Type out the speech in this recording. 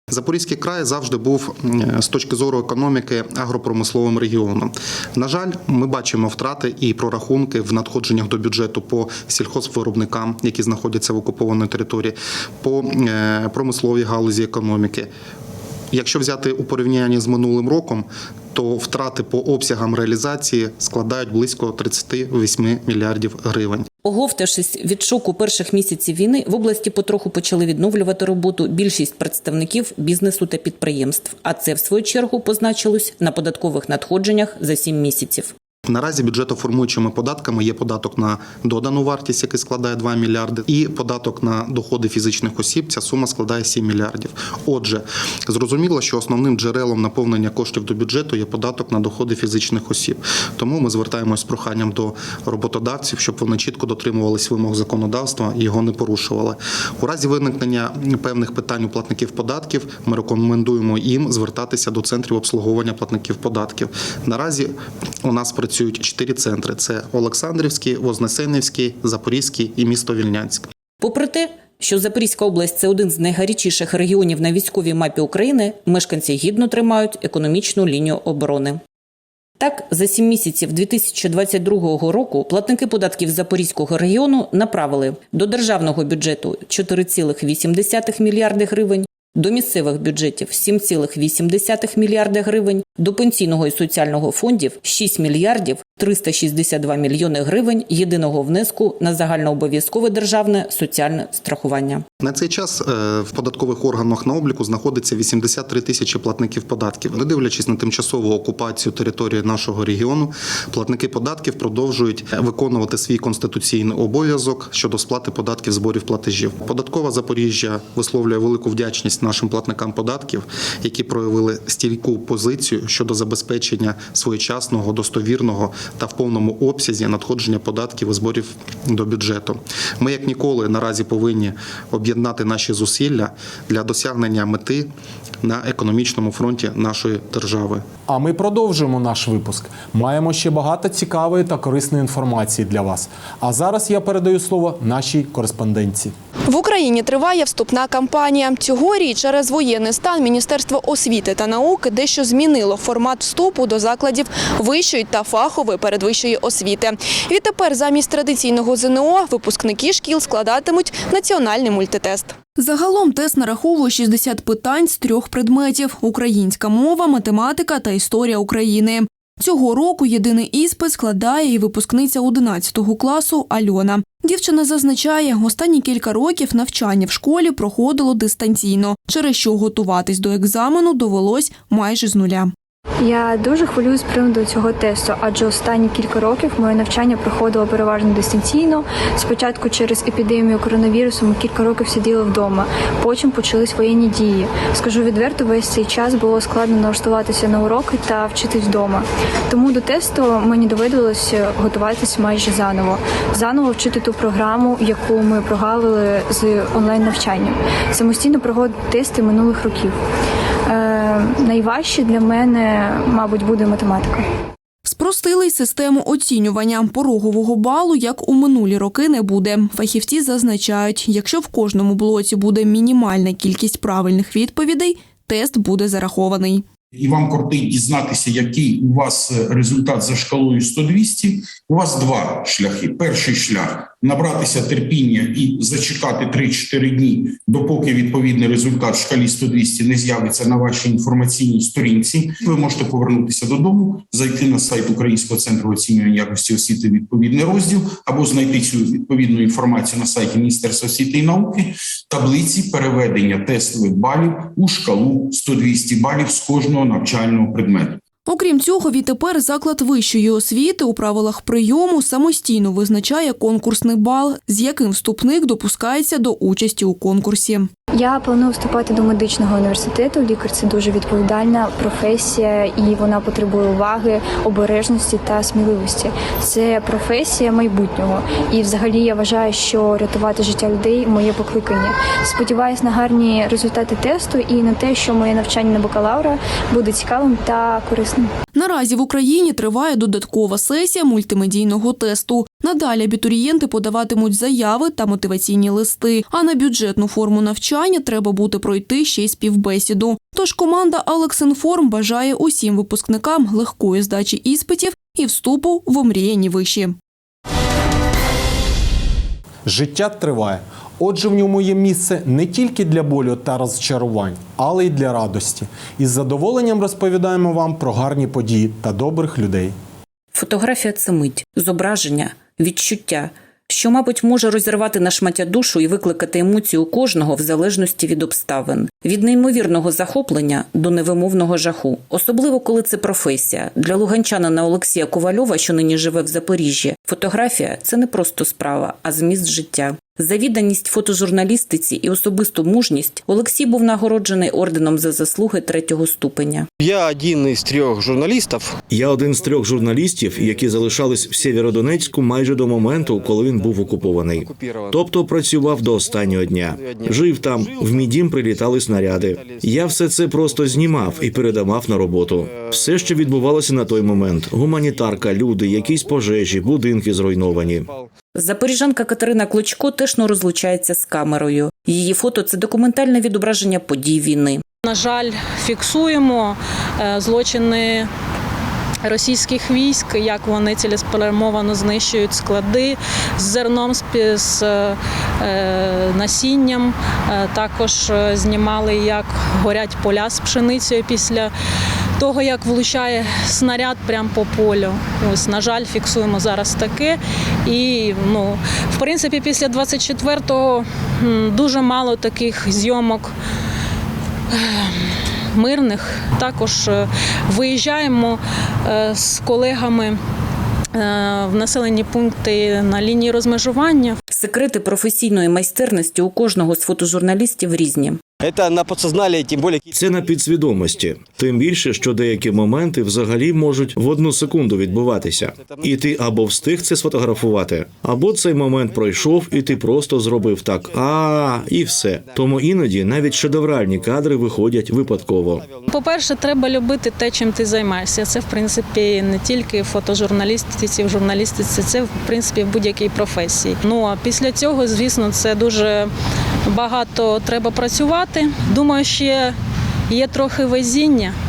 Запорізький край завжди був з точки зору економіки агропромисловим регіоном. На жаль, ми бачимо втрати і прорахунки в надходженнях до бюджету по сільхозвиробникам, які знаходяться в окупованій території, по е, промисловій галузі економіки. Якщо взяти у порівнянні з минулим роком, то втрати по обсягам реалізації складають близько 38 мільярдів гривень. Оговтавшись від шоку перших місяців війни, в області потроху почали відновлювати роботу більшість представників бізнесу та підприємств. А це, в свою чергу, позначилось на податкових надходженнях за сім місяців. Наразі бюджетоформуючими податками є податок на додану вартість, який складає 2 мільярди, і податок на доходи фізичних осіб. Ця сума складає 7 мільярдів. Отже, зрозуміло, що основним джерелом наповнення коштів до бюджету є податок на доходи фізичних осіб. Тому ми звертаємось з проханням до роботодавців, щоб вони чітко дотримувались вимог законодавства і його не порушували. У разі виникнення певних питань у платників податків ми рекомендуємо їм звертатися до центрів обслуговування платників податків. Наразі у нас працюють чотири центри: це Олександрівський, Вознесенівський, Запорізький і місто Вільнянськ. Попри те, що Запорізька область це один з найгарячіших регіонів на військовій мапі України, мешканці гідно тримають економічну лінію оборони. Так, за сім місяців 2022 року платники податків Запорізького регіону направили до державного бюджету 4,8 мільярди гривень, до місцевих бюджетів 7,8 мільярди гривень, до пенсійного і соціального фондів 6 мільярдів 362 мільйони гривень єдиного внеску на загальнообов'язкове державне соціальне страхування. На цей час е, в податкових органах на обліку знаходиться 83 тисячі платників податків. Не дивлячись на тимчасову окупацію території нашого регіону, платники податків продовжують виконувати свій конституційний обов'язок щодо сплати податків зборів платежів. Податкова Запоріжжя висловлює велику вдячність нашим платникам податків, які проявили стійку позицію щодо забезпечення своєчасного, достовірного та в повному обсязі надходження податків і зборів до бюджету. Ми як ніколи наразі повинні об'єднати наші зусилля для досягнення мети на економічному фронті нашої держави. А ми продовжуємо наш випуск. Маємо ще багато цікавої та корисної інформації для вас. А зараз я передаю слово нашій кореспонденці. В Україні триває вступна кампанія. Цьогоріч через воєнний стан Міністерство освіти та науки дещо змінило формат вступу до закладів вищої та фахової передвищої освіти. Відтепер замість традиційного ЗНО випускники шкіл складатимуть національний мультитест. Загалом тест нараховує 60 питань з трьох предметів: українська мова, математика та історія України. Цього року єдиний іспит складає і випускниця 11 класу Альона. Дівчина зазначає, останні кілька років навчання в школі проходило дистанційно, через що готуватись до екзамену довелось майже з нуля. Я дуже хвилююсь з приводу цього тесту, адже останні кілька років моє навчання проходило переважно дистанційно. Спочатку через епідемію коронавірусу ми кілька років сиділи вдома, потім почались воєнні дії. Скажу відверто, весь цей час було складно налаштуватися на уроки та вчитись вдома. Тому до тесту мені доводилося готуватися майже заново, заново вчити ту програму, яку ми прогалили з онлайн навчанням, самостійно проводити тести минулих років. Е, найважче для мене, мабуть, буде математика. Спростили й систему оцінювання. Порогового балу, як у минулі роки, не буде. Фахівці зазначають, якщо в кожному блоці буде мінімальна кількість правильних відповідей, тест буде зарахований. і вам кортить дізнатися, який у вас результат за шкалою 100-200, у вас два шляхи. Перший шлях набратися терпіння і зачекати 3-4 дні, допоки відповідний результат в шкалі 100-200 не з'явиться на вашій інформаційній сторінці. Ви можете повернутися додому, зайти на сайт Українського центру оцінювання якості освіти, відповідний розділ, або знайти цю відповідну інформацію на сайті Міністерства освіти і науки, таблиці переведення тестових балів у шкалу 100-200 балів з кожного навчального предмету. Окрім цього, відтепер заклад вищої освіти у правилах прийому самостійно визначає конкурсний бал, з яким вступник допускається до участі у конкурсі. Я планую вступати до медичного університету. Лікар це дуже відповідальна професія, і вона потребує уваги, обережності та сміливості. Це професія майбутнього. І, взагалі, я вважаю, що рятувати життя людей моє покликання. Сподіваюсь на гарні результати тесту і на те, що моє навчання на бакалавра буде цікавим та корисним. Наразі в Україні триває додаткова сесія мультимедійного тесту. Надалі абітурієнти подаватимуть заяви та мотиваційні листи. А на бюджетну форму навчання треба буде пройти ще й співбесіду. Тож команда Алексинформ бажає усім випускникам легкої здачі іспитів і вступу в омріяні виші. Життя триває. Отже, в ньому є місце не тільки для болю та розчарувань, але й для радості. Із задоволенням розповідаємо вам про гарні події та добрих людей. Фотографія це мить, зображення, відчуття, що, мабуть, може розірвати на шмаття душу і викликати емоцію кожного в залежності від обставин, від неймовірного захоплення до невимовного жаху, особливо коли це професія. Для луганчанина Олексія Ковальова, що нині живе в Запоріжжі, фотографія це не просто справа, а зміст життя. За відданість фотожурналістиці і особисту мужність Олексій був нагороджений орденом за заслуги третього ступеня. Я один із трьох журналістів. Я один з трьох журналістів, які залишались в Сєвєродонецьку майже до моменту, коли він був окупований. Тобто працював до останнього дня. Жив там, в мій дім прилітали снаряди. Я все це просто знімав і передавав на роботу. Все, що відбувалося на той момент: гуманітарка, люди, якісь пожежі, будинки зруйновані. Запоріжанка Катерина Клочко теж не розлучається з камерою. Її фото це документальне відображення подій війни. На жаль, фіксуємо е, злочини російських військ, як вони цілеспрямовано знищують склади з зерном, з е, насінням. Е, Також знімали, як горять поля з пшеницею після того, як влучає снаряд прямо по полю. Ось, на жаль, фіксуємо зараз таке. І ну, в принципі, після 24-го дуже мало таких зйомок мирних. Також е, виїжджаємо е, з колегами е, в населені пункти на лінії розмежування. Секрети професійної майстерності у кожного з фотожурналістів різні. Це на підсознанні, тим більше Це на підсвідомості. Тим більше, що деякі моменти взагалі можуть в одну секунду відбуватися. І ти або встиг це сфотографувати, або цей момент пройшов, і ти просто зробив так. А і все. Тому іноді навіть шедевральні кадри виходять випадково. По-перше, треба любити те, чим ти займаєшся. Це в принципі не тільки в фотожурналістиці, в журналістиці, це в принципі в будь-якій професії. Ну а після цього, звісно, це дуже багато треба працювати. Думаю, ще є трохи везіння.